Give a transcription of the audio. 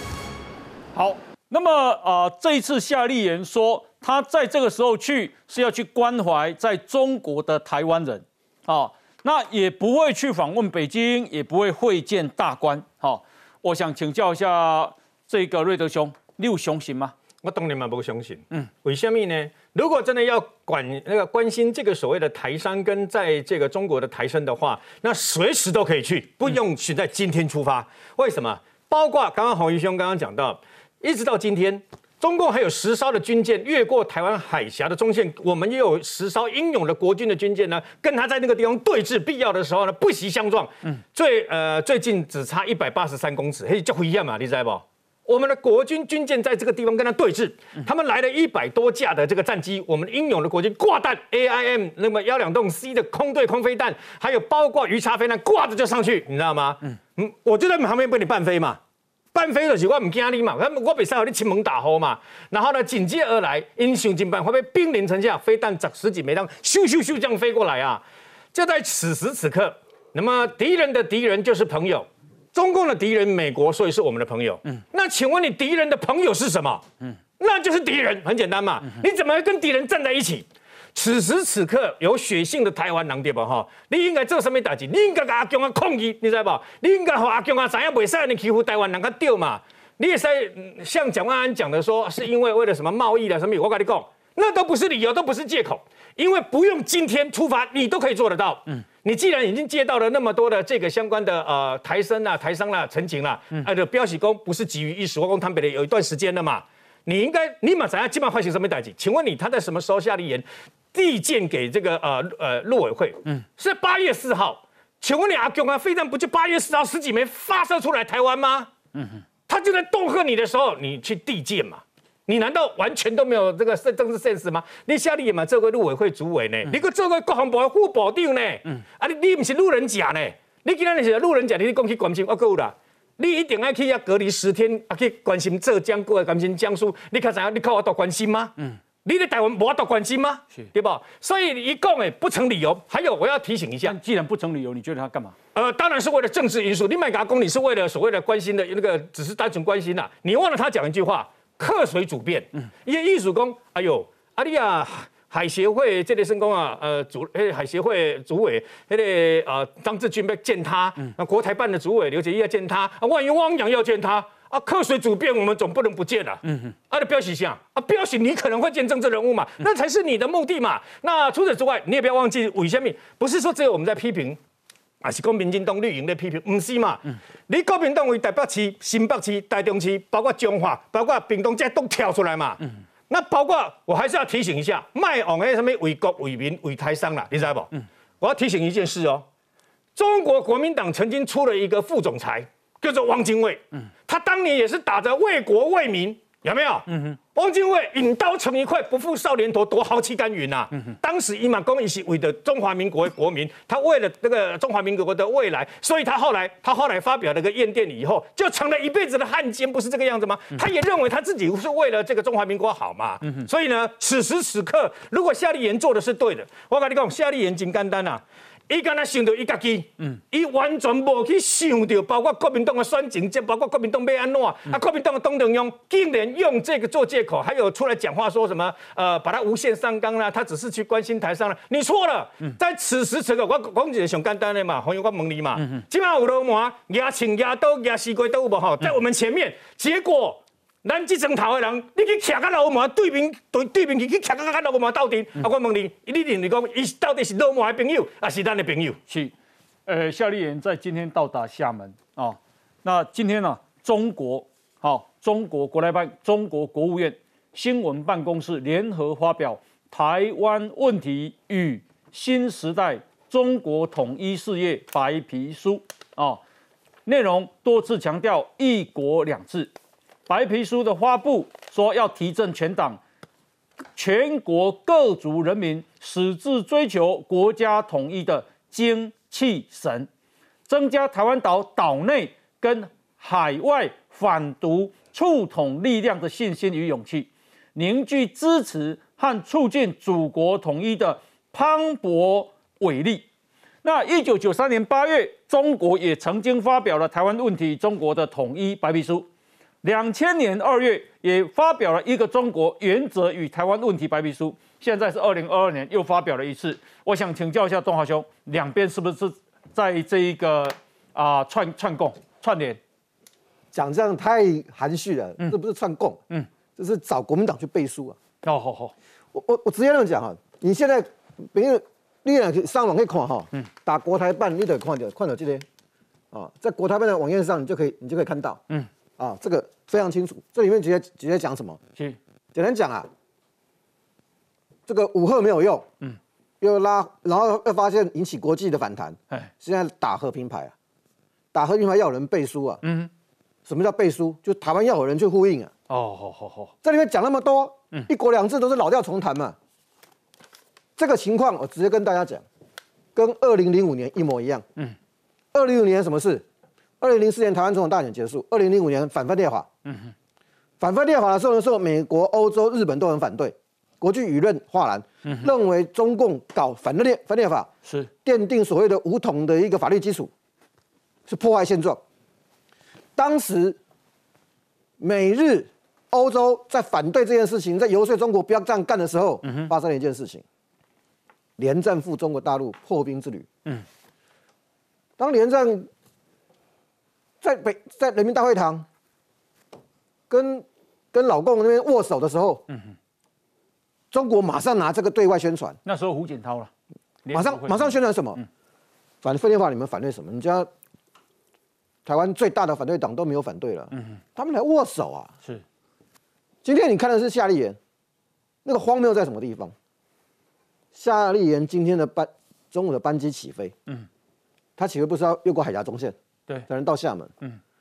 好，那么啊，这一次夏立言说他在这个时候去是要去关怀在中国的台湾人啊，那也不会去访问北京，也不会会见大官。好，我想请教一下这个瑞德兄，你有相信吗？我当然嘛不相信，嗯，为什么呢？如果真的要管那个关心这个所谓的台商跟在这个中国的台生的话，那随时都可以去，不用选在今天出发。为什么？包括刚刚洪宇兄刚刚讲到，一直到今天，中共还有十艘的军舰越过台湾海峡的中线，我们也有十艘英勇的国军的军舰呢，跟他在那个地方对峙，必要的时候呢不惜相撞。嗯，最呃最近只差一百八十三公尺，嘿，就不一样嘛，你知道不？我们的国军军舰在这个地方跟他对峙，他们来了一百多架的这个战机，我们英勇的国军挂弹 A I M 那么幺两洞 C 的空对空飞弹，还有包括鱼叉飞弹挂着就上去，你知道吗？嗯嗯，我就在旁边被你半飞嘛，半飞的时候我唔惊你嘛，我比赛有你亲门打火嘛，然后呢紧接而来英雄尽办会被兵临城下，飞弹十十几枚当咻咻咻这样飞过来啊，就在此时此刻，那么敌人的敌人就是朋友。中共的敌人美国，所以是我们的朋友。嗯，那请问你敌人的朋友是什么？嗯，那就是敌人，很简单嘛。你怎么会跟敌人站在一起？此时此刻有血性的台湾人对吧？哈，你应该做什么代志？你应该跟阿强啊抗议，你知道不？你应该和阿强啊怎样袂使你欺负台湾人个对嘛？你也是像蒋万安讲的说，是因为为了什么贸易的什么？我跟你讲，那都不是理由，都不是借口，因为不用今天出发，你都可以做得到。嗯。你既然已经接到了那么多的这个相关的呃台生啊、台商啦、陈情啦，哎的标喜工不是急于一时，我讲坦白的有一段时间了嘛，你应该立马怎样，基本上唤醒什么代际？请问你他在什么时候下的言递件给这个呃呃陆委会？嗯，是八月四号。请问你阿公啊，飞弹不就八月四号十几枚发射出来台湾吗？嗯哼，他就在恫吓你的时候，你去递件嘛。你难道完全都没有这个政政治现实吗？你夏立言嘛，做过陆委会主委呢，你个做过国防部副部长呢，嗯啊，你你不是路人甲呢？你今日是路人甲，你讲去关心我够啦，你一定要去要隔离十天，啊去关心浙江，过来关心江苏，你看怎样？你靠我多关心吗？嗯，你在台湾无多关心吗？是，对吧？所以一共诶不成理由。还有我要提醒一下，既然不成理由，你觉得他干嘛？呃，当然是为了政治因素。你买他公，你是为了所谓的关心的那个，只是单纯关心呐。你忘了他讲一句话。客随主便，因为艺术工，哎呦，阿丽亚海协会这类圣公啊，呃主，诶海协会主委，那个呃张志军要见他，那国台办的主委刘杰义要见他，啊万一汪洋要见他，啊客随主便，我们总不能不见了，嗯哼，啊的标喜像，啊标喜你可能会见政治人物嘛，那才是你的目的嘛，那除此之外，你也不要忘记韦先敏，不是说只有我们在批评。啊，是讲民进党绿营的批评，唔是嘛？你国民党为台北市、新北市、台中市，包括彰化、包括屏东，这都跳出来嘛？那包括我还是要提醒一下，卖往那什么为国为民为台商啦，你知道不？我要提醒一件事哦，中国国民党曾经出了一个副总裁，叫做汪精卫，他当年也是打着为国为民，有没有？汪精卫引刀成一快，不负少年头，夺豪气干云呐！当时伊玛公一是为了中华民国的国民，他为了那个中华民国的未来，所以他后来他后来发表了个唁电以后，就成了一辈子的汉奸，不是这个样子吗？他也认为他自己是为了这个中华民国好嘛。所以呢，此时此刻，如果夏立言做的是对的，我跟你讲，夏立言真简单呐。伊敢若想到伊家己，伊完全无去想到，包括国民党的选情，即包括国民党要安怎，啊，国民党的董中央竟然用这个做借口，还有出来讲话说什么，呃，把他无限上纲啦，他只是去关心台上了，你错了，在此时此刻，我讲一个上简单的嘛，朋友我问你嘛，今晚有罗马牙枪牙刀牙西瓜都有无吼，在我们前面，结果。咱这层头的人，你去徛到老毛对面对对面去去徛到老毛斗阵，啊！我问你，你认为讲伊到底是老毛的朋友，还是咱的朋友？是，呃，夏立言在今天到达厦门啊。那今天呢，中国好，中国国台办、中国国务院新闻办公室联合发表《台湾问题与新时代中国统一事业白皮书》啊，内容多次强调“一国两制”。白皮书的发布说，要提振全党、全国各族人民矢志追求国家统一的精气神，增加台湾岛岛内跟海外反独促统力量的信心与勇气，凝聚支持和促进祖国统一的磅礴伟力。那一九九三年八月，中国也曾经发表了《台湾问题：中国的统一白皮书》。两千年二月也发表了一个中国原则与台湾问题白皮书，现在是二零二二年又发表了一次。我想请教一下东华兄，两边是不是在这一个啊串串供串联？讲这样太含蓄了，这不是串供，嗯，这是找国民党去背书啊。哦，好好，我我我直接这样讲哈，你现在别人你也上网可以看哈，嗯，打国台办你得看到看到这些啊，在国台办的网页上你就可以你就可以看到，嗯。啊，这个非常清楚。这里面直接直接讲什么？简单讲啊，这个武赫没有用，嗯，又拉，然后又发现引起国际的反弹，哎，现在打和平牌啊，打和平牌要有人背书啊，嗯，什么叫背书？就台湾要有人去呼应啊。哦，好好好，这里面讲那么多，嗯，一国两制都是老调重弹嘛。这个情况我直接跟大家讲，跟二零零五年一模一样。嗯，二零零五年什么事？二零零四年台湾总统大选结束，二零零五年反分裂法，嗯哼，反分裂法的时候呢，候美国、欧洲、日本都很反对，国际舆论哗然，认为中共搞反分裂分裂法是奠定所谓的武统的一个法律基础，是破坏现状。当时美日欧洲在反对这件事情，在游说中国不要这样干的时候，发生了一件事情：连战赴中国大陆破冰之旅。嗯，当连战。在北在人民大会堂，跟跟老共那边握手的时候，嗯哼，中国马上拿这个对外宣传。那时候胡锦涛了，马上马上宣传什么？反分裂法，你们反对什么？你家台湾最大的反对党都没有反对了，嗯哼，他们来握手啊。是，今天你看的是夏立言，那个荒谬在什么地方？夏立言今天的班中午的班机起飞，嗯，他起飞不是要越过海峡中线？对，才能到厦门。嗯，